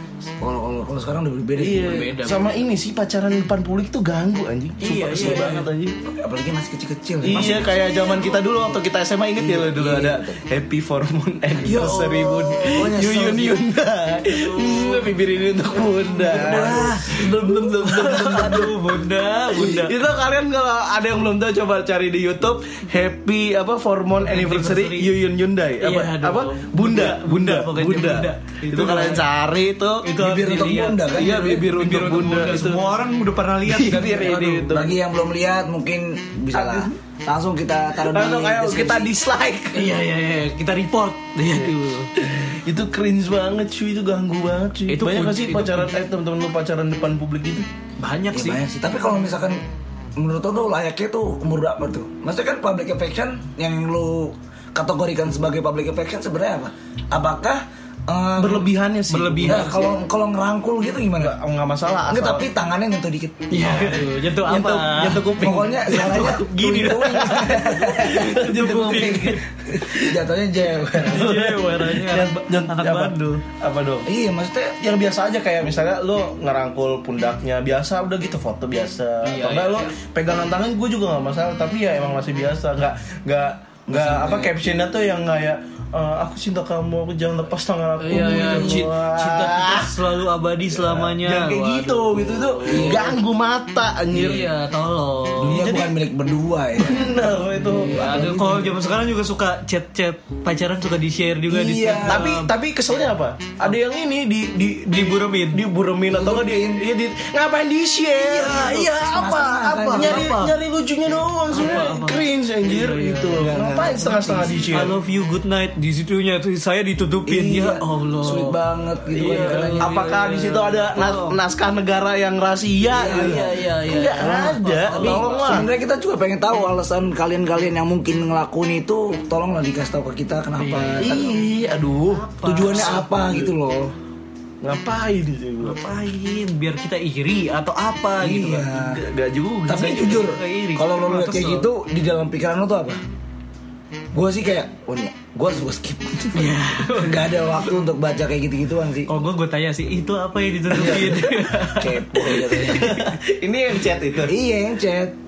Kalau kalau kalau sekarang udah berbeda. sih. Iya. Berbeda, Sama ini sih pacaran di depan publik tuh ganggu anjing. Sumpah Iya, kesel iya. banget anjing. Apalagi masih kecil-kecil. ya. Iya kayak zaman kita dulu waktu kita SMA inget ya lo dulu Iya, ada Happy Four Moon Anniversary Moon Oh, nyesel Yuyun sih. Yunda Hmm, Bibir ini untuk bunda Belum belum belum belum Aduh, bunda, bunda. Itu kalian kalau ada yang belum tahu coba cari di YouTube Happy apa Formon Anniversary Anniversary. Yuyun Yundai apa Iya, aduh. apa Bunda Bunda Bunda, Bunda, pokoknya Bunda. Itu, Itu kalian kalian- cari itu Itu Bibir harus untuk dilihat. bunda kan? Iya bibir, untuk Bunda, itu Semua orang udah pernah lihat kan? Bibir ini Aduh. itu Bagi yang belum lihat mungkin bisa lah. Langsung kita taruh di Langsung ayo deskripsi. Nah, kita dislike Iya iya iya kita report. Iya. itu cringe banget cuy itu ganggu banget cuy Itu banyak gak kunci- sih itu pacaran kunci. eh, teman-teman lu pacaran depan publik gitu Iya, Banyak Ya, sih. banyak sih. Tapi kalau misalkan menurut lo tuh layaknya tuh umur berapa tuh? Maksudnya kan public affection yang lu kategorikan sebagai public affection sebenarnya apa? Apakah em, berlebihannya sih Berlebihan. Nah, kalau kalau ngerangkul gitu nggak gimana? nggak masalah asal Enggak, tapi tangannya nyentuh dikit. Iya. aduh, Nyentuh apa? nyentuh nyentuh kuping Pokoknya caranya Gini dah. nyentuh kuping Jatuhnya jewer. Iya, warnanya Nyent- nyent- anak apa? bandel. apa dong Iya, maksudnya yang biasa aja kayak misalnya lo ngerangkul pundaknya biasa udah gitu foto biasa atau Iya, enggak iya, lo iya. pegangan tangan gue juga nggak masalah tapi ya emang masih biasa nggak nggak nggak apa captionnya tuh yang kayak "Eh, aku cinta kamu aku jangan lepas tangan aku Gitu. Iya iya. Wah. Ci- Cinta kita selalu abadi selamanya. Jangan kayak Waduh. gitu gitu tuh ganggu mata anjir Iya tolong. dunia Jadi- bukan milik berdua ya. bener itu Ada kalau zaman sekarang juga suka chat-chat pacaran suka di-share juga di Iya. Instagram. tapi tapi keselnya apa ada yang ini di di di Diburemin. diburemin atau nggak di, di, di- ngapain di share iya, apa apa nyari Apa? nyari lucunya doang sebenarnya cringe anjir gitu ngapain setengah setengah di I share love you, good night. Di situnya tuh saya ditutupin ya Allah. Sweet Iya, banget gitu Iya. kan katanya. apakah di situ ada na- naskah negara yang rahasia gitu? Iya iya iya. nggak ada Tapi tolonglah sebenarnya kita juga pengen tahu alasan kalian-kalian yang mungkin ngelakuin itu tolonglah dikasih tahu ke kita kenapa ih aduh tujuannya apa gitu loh. ngapain sih gua? ngapain biar kita iri atau apa gitu kan Iya. Nggak- nggak juga Tapi sih. jujur, suka iri. kalau lo Cuma lihat kayak kesel. gitu di dalam pikiran lo tuh apa? Gue sih kayak, oh nih, gue harus gue skip. Iya. Gak ada waktu untuk baca kayak gitu-gituan sih. kalau gue gue tanya sih itu apa yang Iya, ditutupin Kepo jatuhnya. ini yang chat itu Iya yang chat.